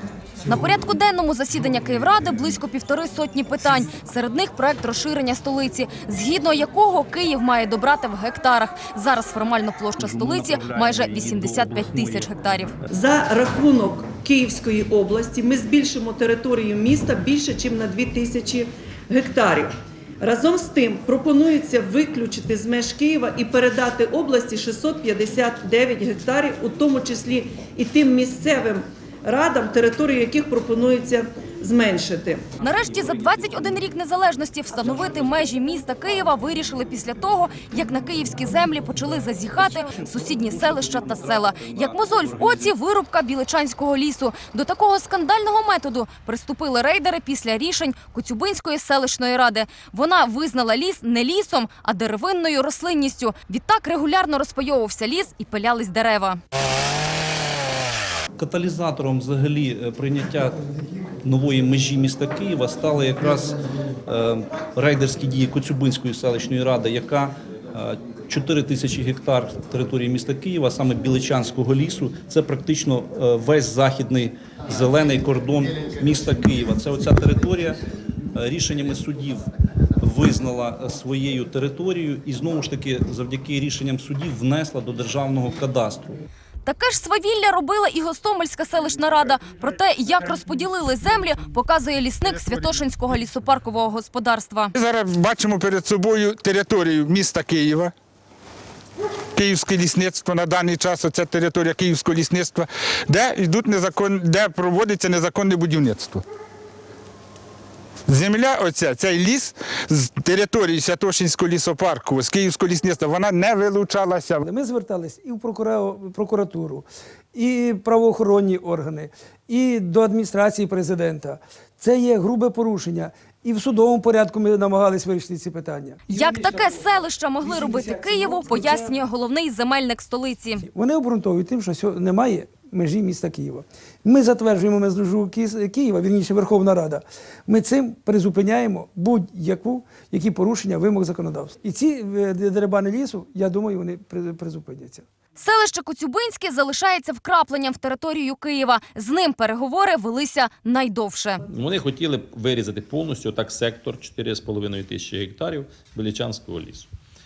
На порядку денному засідання Київради близько півтори сотні питань. Серед них проект розширення столиці, згідно якого Київ має добрати в гектарах. Зараз формально площа столиці майже 85 тисяч гектарів. За рахунок Київської області ми збільшимо територію міста більше, ніж на 2 тисячі гектарів. Разом з тим пропонується виключити з меж Києва і передати області 659 гектарів, у тому числі і тим місцевим радам, територію яких пропонується зменшити. Нарешті за 21 рік незалежності встановити межі міста Києва вирішили після того, як на київські землі почали зазіхати сусідні селища та села. Як мозоль в оці вирубка Біличанського лісу. До такого скандального методу приступили рейдери після рішень Коцюбинської селищної ради. Вона визнала ліс не лісом, а деревинною рослинністю. Відтак регулярно розпайовувався ліс і пилялись дерева. Каталізатором взагалі е, прийняття нової межі міста Києва стали якраз е, рейдерські дії Коцюбинської селищної ради, яка е, 4 тисячі гектар території міста Києва, саме Біличанського лісу, це практично е, весь західний зелений кордон міста Києва. Це оця територія е, рішеннями судів визнала е, своєю територією і знову ж таки завдяки рішенням судів внесла до державного кадастру. Таке ж свавілля робила і Гостомельська селищна рада. Про те, як розподілили землі, показує лісник Святошинського лісопаркового господарства. Зараз бачимо перед собою територію міста Києва. Київське лісництво на даний час це територія Київського лісництва, де йдуть незакон... де проводиться незаконне будівництво. Земля, оця, цей ліс з території Святошинського лісопарку, з Київського лісництва, вона не вилучалася. Ми звертались і в прокуратуру, і правоохоронні органи, і до адміністрації президента. Це є грубе порушення. І в судовому порядку ми намагались вирішити ці питання. Як таке селище могли робити Києву, пояснює головний земельник столиці. Вони обґрунтовують тим, що немає межі міста Києва. Ми затверджуємо межу Ки- Києва, вірніше Верховна Рада. Ми цим призупиняємо будь-яку які порушення вимог законодавства. І ці е, дерибани лісу, я думаю, вони при- призупиняться. Селище Коцюбинське залишається вкрапленням в територію Києва. З ним переговори велися найдовше. Вони хотіли вирізати повністю так сектор 4,5 тисячі гектарів Белічанського лісу.